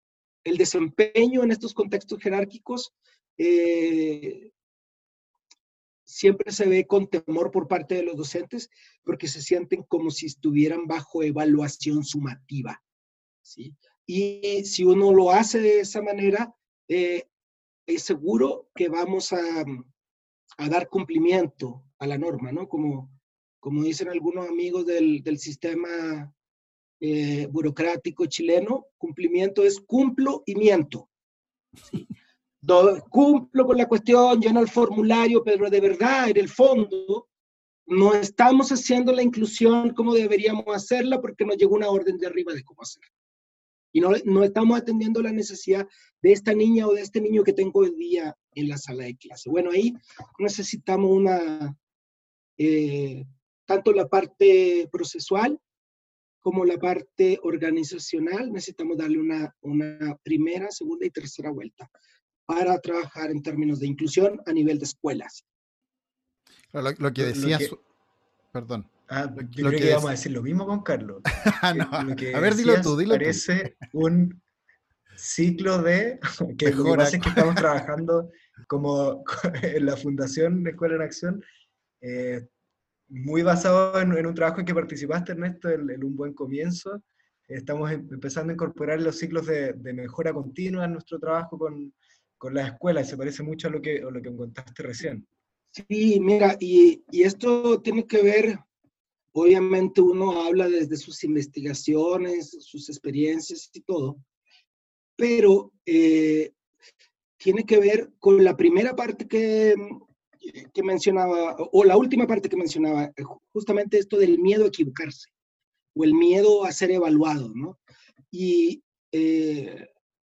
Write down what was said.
el desempeño en estos contextos jerárquicos eh, siempre se ve con temor por parte de los docentes porque se sienten como si estuvieran bajo evaluación sumativa. Y si uno lo hace de esa manera, eh, es seguro que vamos a, dar cumplimiento a la norma, ¿no? Como, dicen algunos amigos del sistema eh, burocrático chileno, cumplimiento es cumplo y miento. cumplo con la cuestión, lleno el formulario, pero de verdad, en el fondo, no estamos haciendo la inclusión como deberíamos hacerla porque nos llegó una orden de arriba de cómo hacerla. Y no, no estamos atendiendo la necesidad de esta niña o de este niño que tengo hoy día en la sala de clase. Bueno, ahí necesitamos una, eh, tanto la parte procesual como la parte organizacional, necesitamos darle una, una primera, segunda y tercera vuelta para trabajar en términos de inclusión a nivel de escuelas. Lo, que decías, perdón. Ah, yo creo que, íbamos a decir lo mismo con Carlos. Ah, a ver, dilo tú, dilo parece un ciclo de que lo que pasa es que estamos trabajando como en la Fundación Escuela en Acción, eh, muy basado en, un trabajo en que participaste, Ernesto, en, un buen comienzo. Estamos em, empezando a incorporar los ciclos de, de mejora continua en nuestro trabajo con, con las escuelas, se parece mucho a lo que, a lo que me contaste recién. Sí, mira, y, y, esto tiene que ver, obviamente uno habla desde sus investigaciones, sus experiencias y todo, pero eh, tiene que ver con la primera parte que, que mencionaba, o la última parte que mencionaba, eh, justamente esto del miedo a equivocarse, o el miedo a ser evaluado, ¿no? Y eh,